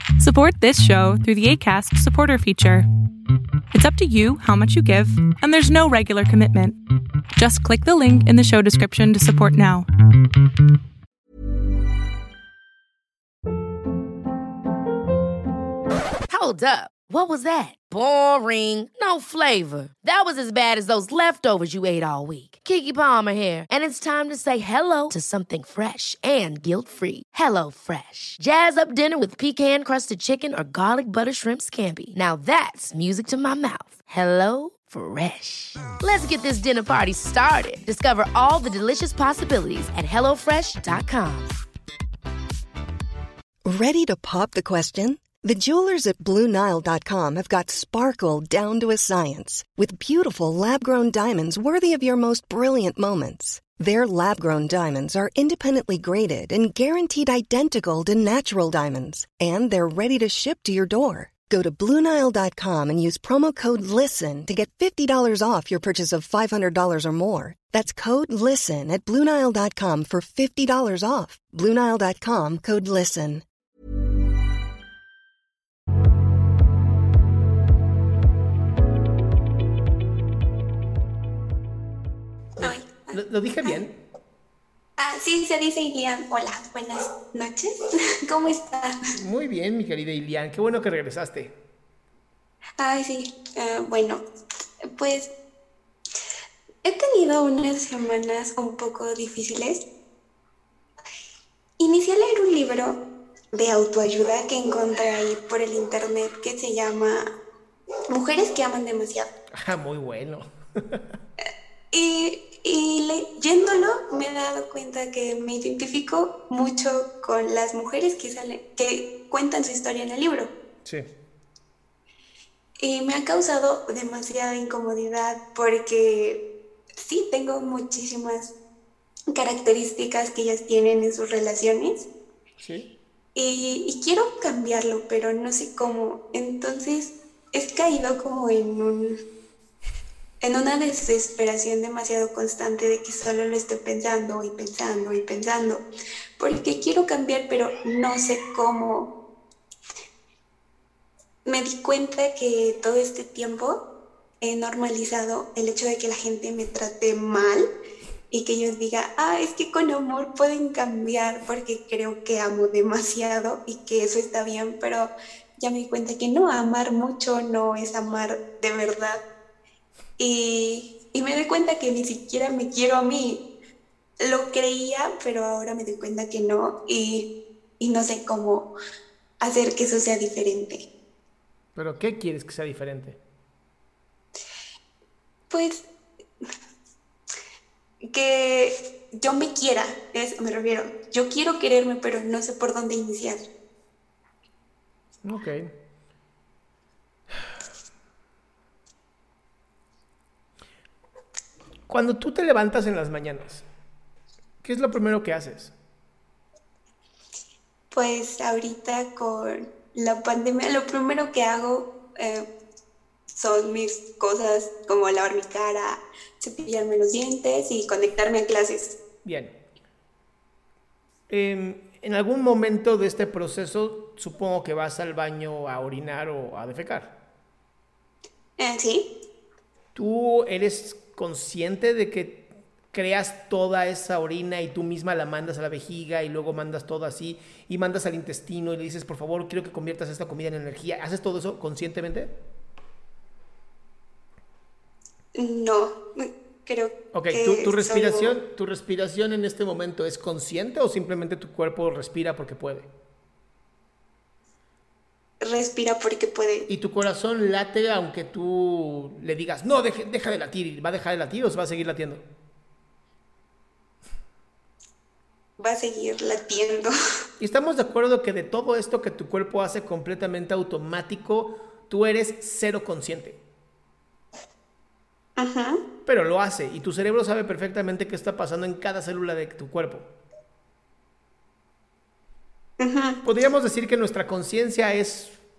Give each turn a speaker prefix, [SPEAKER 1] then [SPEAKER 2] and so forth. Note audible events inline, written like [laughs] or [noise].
[SPEAKER 1] Support this show through the ACAST supporter feature. It's up to you how much you give, and there's no regular commitment. Just click the link in the show description to support now.
[SPEAKER 2] Hold up. What was that? Boring. No flavor. That was as bad as those leftovers you ate all week. Kiki Palmer here, and it's time to say hello to something fresh and guilt-free. Hello Fresh. Jazz up dinner with pecan-crusted chicken or garlic butter shrimp scampi. Now that's music to my mouth. Hello Fresh. Let's get this dinner party started. Discover all the delicious possibilities at hellofresh.com.
[SPEAKER 3] Ready to pop the question? The jewelers at BlueNile.com have got sparkle down to a science with beautiful lab grown diamonds worthy of your most brilliant moments. Their lab grown diamonds are independently graded and guaranteed identical to natural diamonds, and they're ready to ship to your door. Go to BlueNile.com and use promo code LISTEN to get $50 off your purchase of $500 or more. That's code LISTEN at BlueNile.com for $50 off. BlueNile.com code LISTEN.
[SPEAKER 4] ¿Lo, lo dije bien?
[SPEAKER 5] Ah, sí, se dice Ilian. Hola, buenas noches. [laughs] ¿Cómo está?
[SPEAKER 4] Muy bien, mi querida Ilian. Qué bueno que regresaste.
[SPEAKER 5] Ay, sí. eh, bueno, pues he tenido unas semanas un poco difíciles. Inicié a leer un libro de autoayuda que encontré ahí por el internet que se llama Mujeres que aman demasiado.
[SPEAKER 4] Ah, muy bueno. [laughs]
[SPEAKER 5] Y, y leyéndolo me he dado cuenta que me identifico mucho con las mujeres que salen, que cuentan su historia en el libro.
[SPEAKER 4] Sí.
[SPEAKER 5] Y me ha causado demasiada incomodidad porque sí tengo muchísimas características que ellas tienen en sus relaciones
[SPEAKER 4] Sí.
[SPEAKER 5] y, y quiero cambiarlo, pero no sé cómo. Entonces he caído como en un en una desesperación demasiado constante de que solo lo estoy pensando y pensando y pensando, porque quiero cambiar, pero no sé cómo. Me di cuenta que todo este tiempo he normalizado el hecho de que la gente me trate mal y que yo diga, ah, es que con amor pueden cambiar porque creo que amo demasiado y que eso está bien, pero ya me di cuenta que no, amar mucho no es amar de verdad. Y, y me doy cuenta que ni siquiera me quiero a mí. Lo creía, pero ahora me doy cuenta que no y, y no sé cómo hacer que eso sea diferente.
[SPEAKER 4] ¿Pero qué quieres que sea diferente?
[SPEAKER 5] Pues que yo me quiera, es, me refiero. Yo quiero quererme, pero no sé por dónde iniciar.
[SPEAKER 4] Ok. Cuando tú te levantas en las mañanas, ¿qué es lo primero que haces?
[SPEAKER 5] Pues ahorita con la pandemia, lo primero que hago eh, son mis cosas como lavar mi cara, cepillarme los dientes y conectarme a clases.
[SPEAKER 4] Bien. Em, en algún momento de este proceso, supongo que vas al baño a orinar o a defecar.
[SPEAKER 5] Eh, sí,
[SPEAKER 4] ¿Tú eres consciente de que creas toda esa orina y tú misma la mandas a la vejiga y luego mandas todo así y mandas al intestino y le dices, por favor, quiero que conviertas esta comida en energía? ¿Haces todo eso conscientemente?
[SPEAKER 5] no, creo
[SPEAKER 4] Ok,
[SPEAKER 5] que
[SPEAKER 4] ¿tu, respiración, ¿tu respiración en este momento es consciente o simplemente tu cuerpo respira porque puede?
[SPEAKER 5] Respira porque puede.
[SPEAKER 4] Y tu corazón late aunque tú le digas, no, deje- deja de latir, ¿va a dejar de latir o se va a seguir latiendo?
[SPEAKER 5] Va a seguir latiendo.
[SPEAKER 4] Y estamos de acuerdo que de todo esto que tu cuerpo hace completamente automático, tú eres cero consciente.
[SPEAKER 5] Ajá.
[SPEAKER 4] Pero lo hace y tu cerebro sabe perfectamente qué está pasando en cada célula de tu cuerpo. Podríamos decir que nuestra conciencia es